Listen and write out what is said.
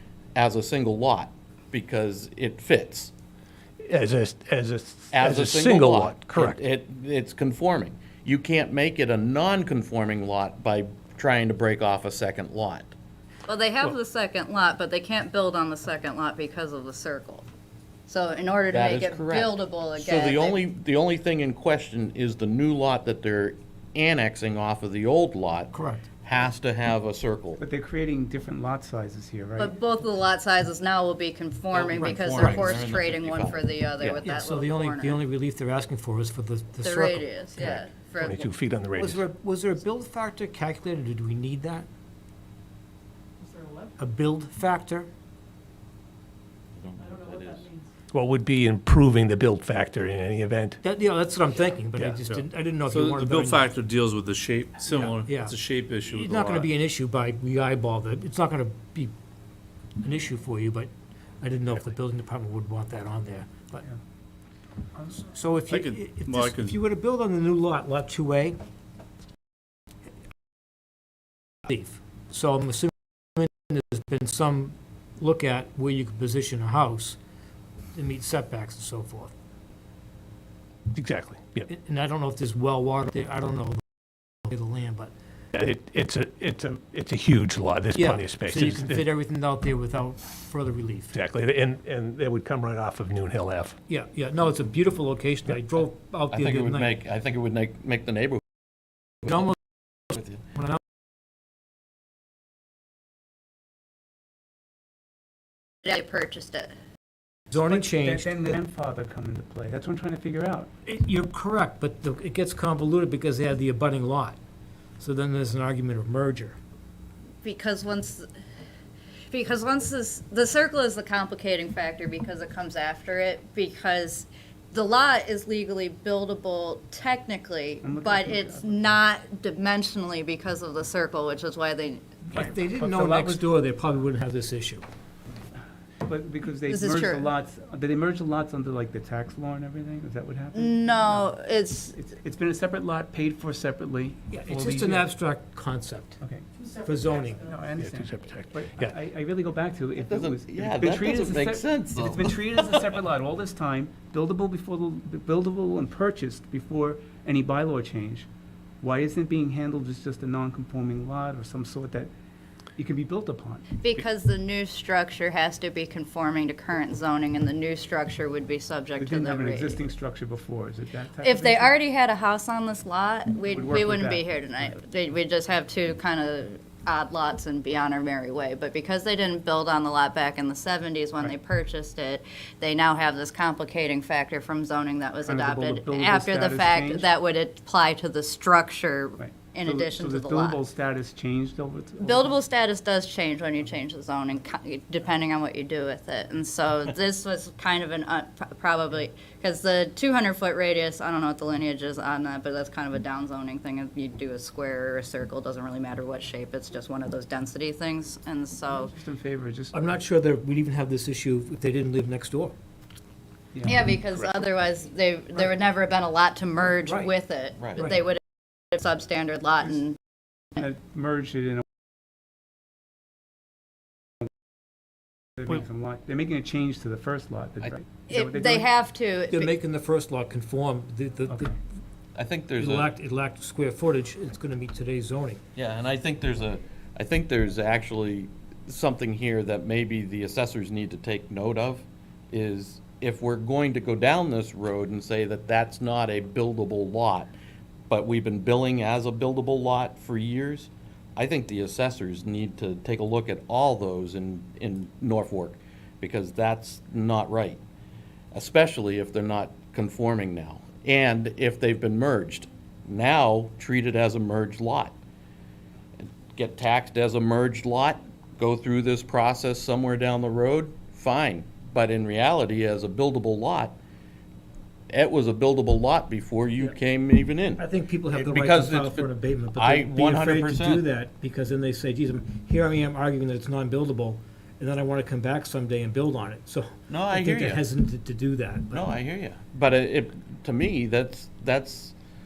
as a single lot because it fits As a, as a, as a single lot. correct. It, it- it's conforming. You can't make it a non-conforming lot by trying to break off a second lot. Well, they have the second lot, but they can't build on the second lot because of the circle. So in order to That make is it correct. buildable So again. the they- only, the only thing in question is the new lot that they're annexing off of the old lot. Correct. Has to have a circle. But they're creating different lot sizes here, right? But both of the lot sizes now will be conforming Right, because they're right. horse They're in the trading one 55. for the other Yeah. with Yeah, that so the little only, the corner. only relief they're asking for is for the, the The circle. radius, yeah. for- 22 feet on the Was radius. there, was there a build factor calculated, or do we need that? A build factor? What would be improving the build factor in any event? That, you know, that's what I'm thinking, but I Yeah. just didn't, I didn't know if you So wanted. the that build or not. factor deals with the shape, similar, Yeah. it's a shape issue with It's the not gonna lot. be an issue by, we eyeball that, it's not gonna be an issue for you, but I didn't know if the building department would want that on there, but. So if I you, could- if well, I this, if could- you were to build on the new lot, lot two A. Leaf, so I'm assuming there's been some look at where you could position a house to meet setbacks and so forth. Exactly, yeah. And- And I don't know if there's well water there, I don't know the land, but It, it's a, it's a, it's a huge lot, there's Yeah, plenty of space. So you It's- can it- fit everything out there without further relief. Exactly, and, and it would come right off of Noon Hill F. Yeah, yeah, no, it's a beautiful location. I drove out I there think the it other would night. make, I think it would make, make the neighborhood It almost, with you. when I They purchased it. zoning Then changed, then the grandfather come into play, that's what I'm trying to figure out. it- you're correct, but the- it gets convoluted because they had the abutting lot. So then there's an argument of merger. because once, because once this, the circle is the complicating factor because it comes after it, because the lot is legally buildable technically, I'm looking but at the- it's not dimensionally because of the circle, which is why they, If they But didn't the know lot next was- door, they probably wouldn't have this issue. But because they This is merged the true. lots, did they merge the lots under like the tax law and everything? Is that what Mm. happened? no, it's, It's, it's been a separate lot, paid for separately. Yeah, for it's all just these an years. abstract concept Okay, for zoning. no, Yeah, I two understand. separate tax- But yeah. I, I really go back to, if it doesn't- was. if it's yeah, been that treated as doesn't a make sep- sense, If it's though. been treated as a separate lot all this time, buildable before, the buildable and purchased before any bylaw change, why isn't it being handled as just a non-conforming lot or some sort that it can be built upon? because the new structure has to be conforming to current zoning, and the new structure would be They subject to didn't the have an rate. existing structure before, is it that type of? If they issue? already had a house on this lot, we'd, Would work we with wouldn't be that. here tonight. They- We'd just have two kind of odd lots and be on our merry way. But because they didn't build on the lot back in the 70s when they purchased it, they now have this complicating factor from zoning that was Kind of the buil- adopted buildable after the status fact change. that would apply to the structure Right. in So the- addition to the So the buildable lot. status changed over. t- over- Buildable status does change when you change the zoning, co- depending on what you do with it. And so this was kind of an, un- probably, because the 200-foot radius, I don't know what the lineage is on that, but that's kind of a down zoning thing. If you do a square or a circle, doesn't really matter what shape, it's just one of those density things. And so, Just in favor, just. I'm not sure that we'd even have this issue if they didn't live next door. yeah, because otherwise, they, there would never have been a lot to merge Right. with it. Right. They would have substandard lot and uh, Merged it in a. They're making some lot- they're making a change to the first lot, that's right? Is that what If they're they doing? have to. They're making the first lot conform, the, the- the, Okay. I think it there's a. lacked, it lacked square footage, it's gonna meet today's zoning. Yeah, and I think there's a, I think there's actually something here that maybe the assessors need to take note of, is if we're going to go down this road and say that that's not a buildable lot, but we've been billing as a buildable lot for years, I think the assessors need to take a look at all those in, in Norfolk, because that's not right, especially if they're not conforming now, and if they've been merged. Now, treat it as a merged lot get taxed as a merged lot, go through this process somewhere down the road, fine. But in reality, as a buildable lot, it was a buildable lot before you came even I in. think people have the right to Because file it's- for an abatement, but I- they'd be afraid to 100%. do that, because then they say, geez, I'm, here I am arguing that it's non-buildable, and then I want to come back someday and build on it, so. No, I hear think they're ya. hesitant to do that, No, but I hear you. But it, it- to me, that's, that's,